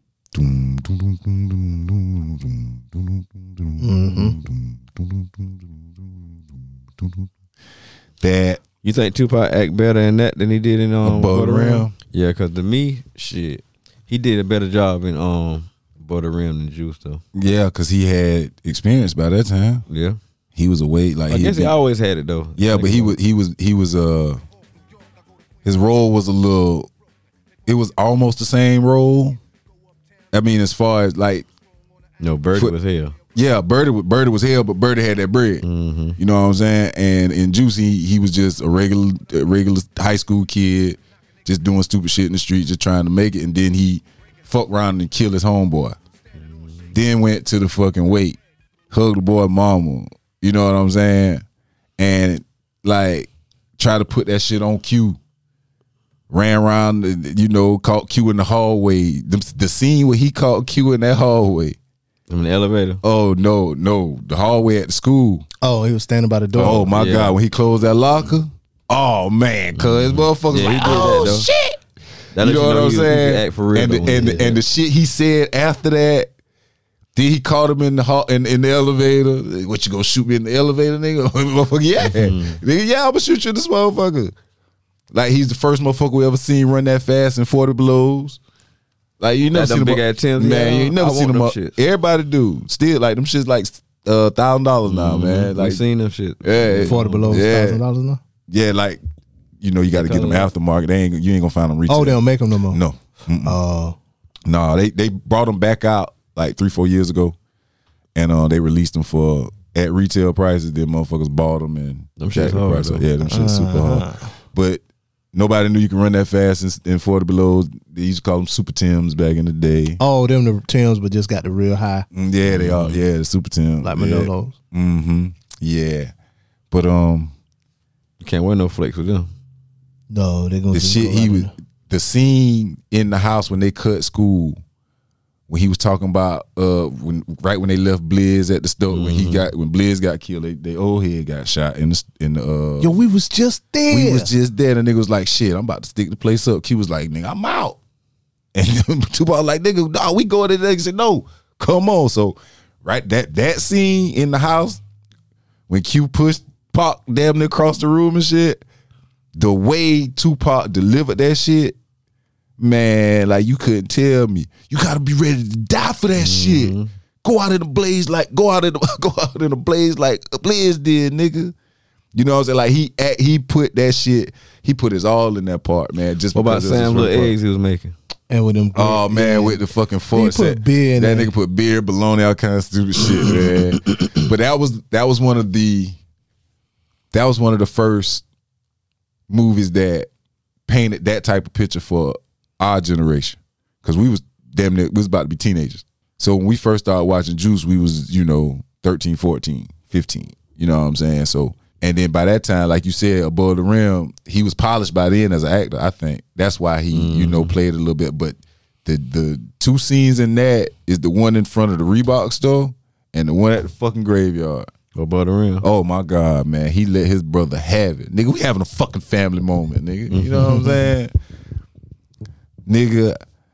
doom, doom, doom, doom, doom, doom, doom, doom, doom, doom, Mm-hmm. Mhm. doom, doom, doom, doom, doom, doom. That You think Tupac act better in that than he did in um, Above the Rim? Yeah, because to me, shit, he did a better job in um Above the Rim than Juice though. yeah, because he had experience by that time. Yeah, He was away like I he guess he been- always had it though. yeah, but he was he was he was uh his role was a little it was almost the same role. I mean, as far as like no Bird Foot- was hell. Yeah, Birdie, wa- Birdie was hell, but Birdie had that bread. You know what I'm saying? And in Juicy, he was just a regular, a regular high school kid, just doing stupid shit in the street, just trying to make it. And then he fucked around and killed his homeboy. Then went to the fucking wait, hugged the boy mama. You know what I'm saying? And like, try to put that shit on Q. Ran around, you know, caught Q in the hallway. The, the scene where he caught Q in that hallway. I'm in the elevator. Oh no, no! The hallway at the school. Oh, he was standing by the door. Oh my yeah. god! When he closed that locker. Oh man, cuz motherfuckers Mm-hmm. Yeah, he like, did oh that, though. shit! That you lets know what you I'm he- he can saying? act for real. and the, though when and, he the, did and the that. shit he said after that. Then he called him in the hall, in, in the elevator. Like, What you gonna shoot me in the elevator, nigga? motherfucker, yeah, Mm-hmm. nigga, yeah, I'm gonna shoot you in this motherfucker. Like he's the first motherfucker we ever seen run that fast in 40 blows. Like you never them seen big them ass Timbs, man. yeah, you ain't never I seen want them. them up. shits. Everybody do still like them shits like uh thousand dollars now, man. Mm-hmm. we Like seen them shit. yeah, Forty below yeah. thousand dollars now. yeah, like you know you got to get them aftermarket. They ain't you ain't gonna find them retail. Oh, they don't make them no more. no, Oh, no, they they brought them back out like three four years ago, and uh they released them for at retail prices. Then motherfuckers bought them and Them jacked shits the hard, price up. though. yeah, them shit super uh-huh. Ah. hard. But nobody knew you could run that fast in, in forty below. They used to call them super tims back in the day. oh, them the Tims, but just got the real high Mm, Yeah, they are. Yeah, the super tims like yeah. Manolos. Mm-hmm. Yeah, but um. You can't wear no flex with them. No, they gonna the just shit go he out was there. the scene in the house when they cut school when he was talking about uh when right when they left Blizz at the store when he got when Blizz got killed they, they old head got shot in the in the uh Yo, we was just there. we was just there and the nigga was like shit I'm about to stick the place up Q was like nigga I'm out and Tupac like nigga nah we going in there He said no come on so right that that scene in the house when Q pushed Pac damn near across the room and shit, the way Tupac delivered that shit, man, like you couldn't tell me. You gotta be ready to die for that Mm-hmm. shit. Go out in a blaze like go out in a, go out in a blaze like Blaze did, nigga. You know what I'm saying? Like he act- he put that shit, he put his all in that part, man. Just What about because it was Sam's his little part. eggs he was making? and with them. Great, Oh man, with the fucking force. put beer in that there. nigga put beer, bologna, all kinds of stupid shit, man. But that was that was one of the that was one of the first movies that painted that type of picture for our generation. Cause we was damn near we was about to be teenagers. So when we first started watching Juice, we was, you know, 13, 14, 15. You know what I'm saying? So and then by that time, like you said, above the rim, he was polished by then as an actor, I think. That's why he, you know, played a little bit. But the the two scenes in that is the one in front of the Reebok store and the one at the fucking graveyard. Go butter in. Oh my God, man. He let his brother have it. Nigga, we having a fucking family moment, nigga. You know what I'm saying? Nigga,